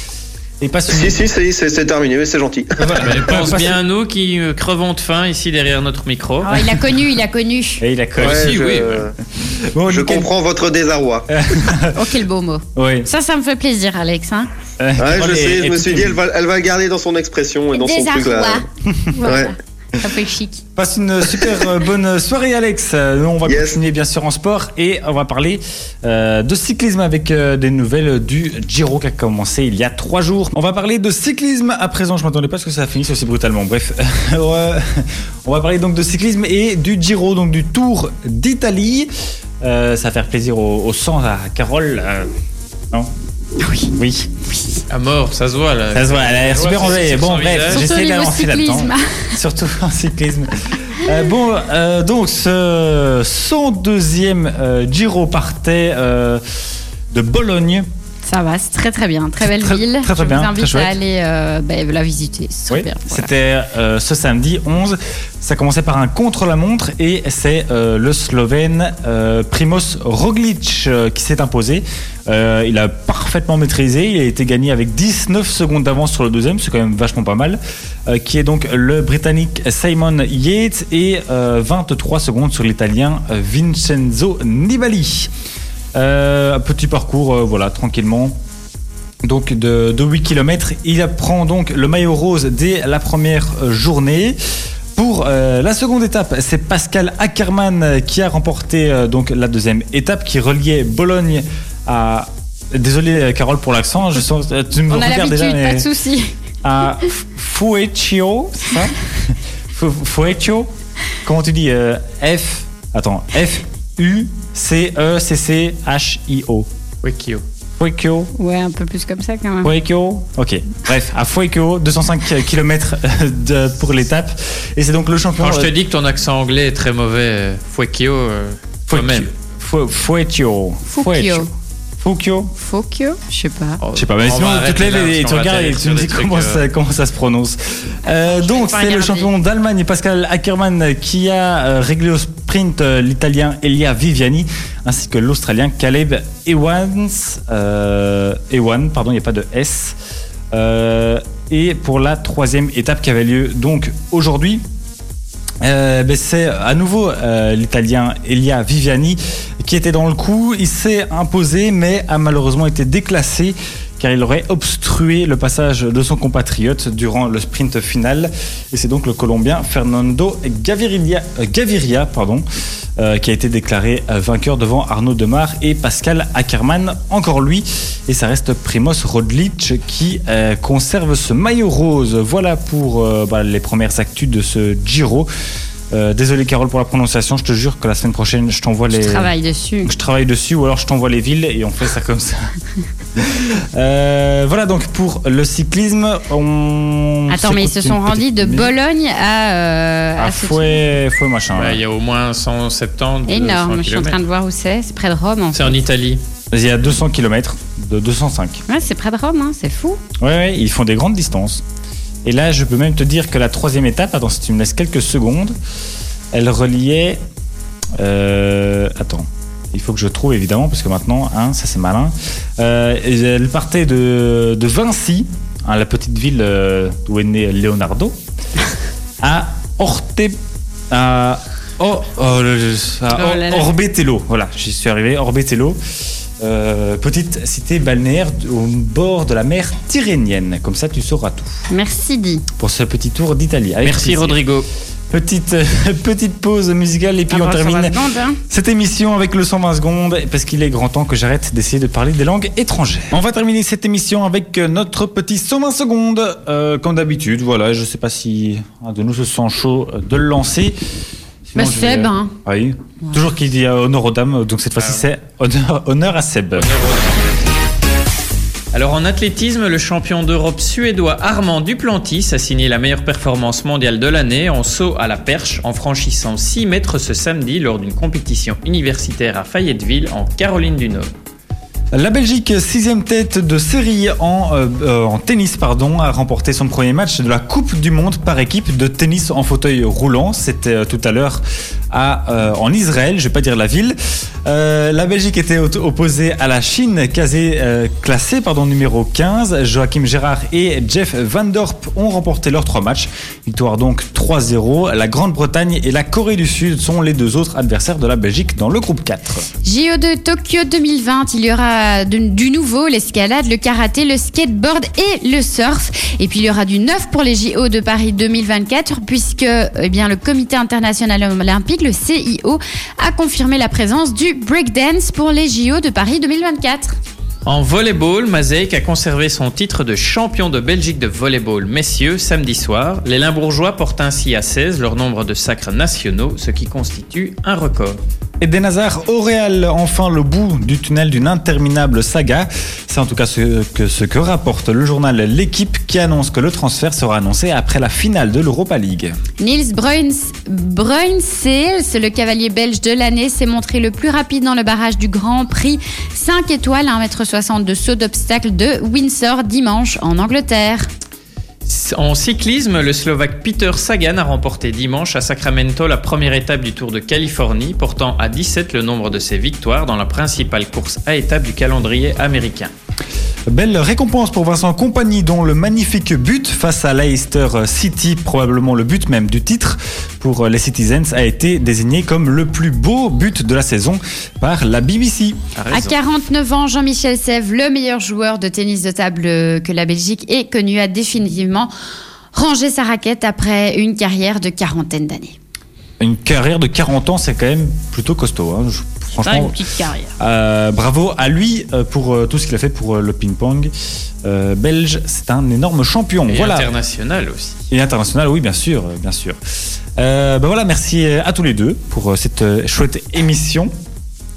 Et pas si, si, si c'est terminé, mais c'est gentil. Voilà, mais pense bien à nous qui crevons de faim ici derrière notre micro. Oh, il a connu, il a connu. Et il a connu. Ouais, Aussi, je, oui. Bon, je comprends votre désarroi. oh, quel beau mot. Oui. Ça, ça me fait plaisir, Alex. Hein ouais, je sais, je me suis dit, elle va, elle va le garder dans son expression et dans son truc là. voilà. Ouais. Ça fait chic. Passe une super bonne soirée, Alex. Nous, on va Yes. continuer bien sûr en sport et on va parler euh, de cyclisme avec euh, des nouvelles du Giro qui a commencé il y a trois jours. On va parler de cyclisme à présent. Je m'attendais pas à ce que ça finisse aussi brutalement. Bref, on va parler donc de cyclisme et du Giro, donc du Tour d'Italie. Euh, ça va faire plaisir au, au sang à Carole. euh, non? Oui. Oui. À mort, ça se voit là. Ça se voit, elle a l'air super enlevée. Bon, bref, j'essaie d'avancer là-dedans. Surtout en cyclisme. Euh, bon, euh, donc ce 102e euh, Giro partait euh, de Bologne. Ça va, c'est très très bien. Très belle Très- ville. très, très Je bien, vous invite à aller euh, ben, la visiter. Oui. Voilà. C'était euh, ce samedi 11. Ça commençait par un contre-la-montre et c'est euh, le Slovène Primoz Roglic qui s'est imposé. Il a parfaitement maîtrisé. Il a été gagné avec 19 secondes d'avance sur le deuxième, c'est quand même vachement pas mal. Qui est donc le Britannique Simon Yates et euh, 23 secondes sur l'Italien Vincenzo Nibali. Euh, un petit parcours, euh, voilà, tranquillement donc de, de 8 km. Il prend donc le maillot rose dès la première euh, journée. Pour euh, la seconde étape, c'est Pascal Ackermann qui a remporté donc la deuxième étape qui reliait Bologne à Désolé Carole pour l'accent, je sens tu me On regardes déjà pas mais de souci. à Fuecchio, c'est ça Fu- Fuecchio Comment tu dis F Attends, F U C E C C H I O. Wikio. Fuecchio Ouais, un peu plus comme ça quand même. Fueco, ok. Bref, à Fueco, 205 km de, pour l'étape. Et c'est donc le champion. Quand je te euh, dis que ton accent anglais est très mauvais, euh, Fuekio, euh, toi-même. Fukio. Fukio. Je sais pas. Oh, Je sais pas, mais on sinon va tu te arrêter lèves là, et parce tu regardes et tu me dis comment, euh, ça, comment ça se prononce. Euh, donc c'est le champion d'Allemagne, Pascal Ackermann, qui a euh, réglé au sprint l'italien Elia Viviani ainsi que l'australien Caleb Ewans. Euh, Ewan, pardon, il n'y a pas de S. Euh, Et pour la troisième étape qui avait lieu donc aujourd'hui, euh, ben, c'est à nouveau euh, l'Italien Elia Viviani qui était dans le coup. Il s'est imposé, mais a malheureusement été déclassé car il aurait obstrué le passage de son compatriote durant le sprint final. Et c'est donc le Colombien Fernando Gaviria, euh, euh, qui a été déclaré vainqueur devant Arnaud Demar et Pascal Ackermann, encore lui. Et ça reste Primoz Roglic qui euh, conserve ce maillot rose. Voilà pour bah, les premières actus de ce Giro. Euh, désolé Carole pour la prononciation, je te jure que la semaine prochaine je t'envoie les... Je travaille dessus. Je travaille dessus ou alors je t'envoie les villes et on fait ça comme ça. Euh, voilà donc pour le cyclisme. On Attends, mais ils se sont rendus de. Bologne à. euh, à à fouet, fouet machin. Ouais. Il y a au moins 170. Énorme, 200 je suis en train de voir où c'est. C'est près de Rome. En C'est fait. en Italie. Il y a 200 km de 205. Ouais, c'est près de Rome, hein, c'est fou. Ouais, ouais, ils font des grandes distances. Et là, je peux même te dire que la troisième étape, attends, si tu me laisses quelques secondes, elle reliait. euh, attends, il faut que je trouve évidemment, parce que maintenant, hein, ça c'est malin. Euh, elle partait de, de Vinci, hein, la petite ville euh, où est né Leonardo, à Orte. à Oh, oh, à Oh là là. Orbetello, voilà, j'y suis arrivé, Orbetello. Euh, petite cité balnéaire au bord de la mer Tyrrhénienne. Comme ça, tu sauras tout Merci, Di. pour ce petit tour d'Italie. Avec Merci plaisir. Rodrigo. Petite, petite pause musicale et puis Ah on bah, termine hein. cette émission avec le 120 secondes parce qu'il est grand temps que j'arrête d'essayer de parler des langues étrangères. On va terminer cette émission avec euh, notre petit 120 secondes. Euh, comme d'habitude, voilà, je sais pas si un de nous se sent chaud euh, de le lancer. Sinon, Bah, vais- Seb, hein. Oui. Toujours qu'il dit euh, honneur aux dames, donc cette fois-ci Ah c'est honneur, honneur à Seb. Alors en athlétisme, le champion d'Europe suédois Armand Duplantis a signé la meilleure performance mondiale de l'année en saut à la perche en franchissant 6 mètres ce samedi lors d'une compétition universitaire à Fayetteville en Caroline du Nord. La Belgique, sixième tête de série en, euh, euh, en tennis, pardon, a remporté son premier match de la Coupe du Monde par équipe de tennis en fauteuil roulant. C'était euh, tout à l'heure euh, en Israël, je vais pas dire la ville. La Belgique était opposée à la Chine, casée, classée pardon, numéro 15. Joachim Gérard et Jeff Van Dorp ont remporté leurs trois matchs. Victoire donc 3-0. La Grande-Bretagne et la Corée du Sud sont les deux autres adversaires de la Belgique dans le groupe 4. JO de Tokyo 2020, il y aura de- du nouveau, l'escalade, le karaté, le skateboard et le surf. Et puis il y aura du neuf pour les JO de Paris 2024 puisque eh bien, le Comité international olympique, le CIO, a confirmé la présence du breakdance pour les JO de Paris 2024. En volleyball, Mazeic a conservé son titre de champion de Belgique de volleyball messieurs samedi soir. Les Limbourgeois portent ainsi à 16 leur nombre de sacres nationaux, ce qui constitue un record. Et des Nazars au Real, enfin le bout du tunnel d'une interminable saga. C'est en tout cas ce que, rapporte le journal L'équipe qui annonce que le transfert sera annoncé après la finale de l'Europa League. Niels Bruins, Bruinseels, le cavalier belge de l'année, s'est montré le plus rapide dans le barrage du Grand Prix 5 étoiles, 1m60 de saut d'obstacle de Windsor dimanche en Angleterre. En cyclisme, le Slovaque Peter Sagan a remporté dimanche à Sacramento la première étape du Tour de Californie, portant à 17 le nombre de ses victoires dans la principale course à étapes du calendrier américain. Belle récompense pour Vincent Compagnie dont le magnifique but face à Leicester City, probablement le but même du titre pour les Citizens, a été désigné comme le plus beau but de la saison par la BBC. A À raison. 49 ans, Jean-Michel Sèvres, le meilleur joueur de tennis de table que la Belgique ait connu, a définitivement rangé sa raquette après une carrière de quarantaine d'années. Une carrière de 40 ans, c'est quand même plutôt costaud. hein. Je- franchement, une petite carrière. Euh, bravo à lui euh, pour euh, tout ce qu'il a fait pour euh, le ping-pong euh, belge. C'est un énorme champion. Et voilà. international aussi. Et international, oui, bien sûr, bien sûr. Euh, ben voilà, merci à tous les deux pour cette chouette émission.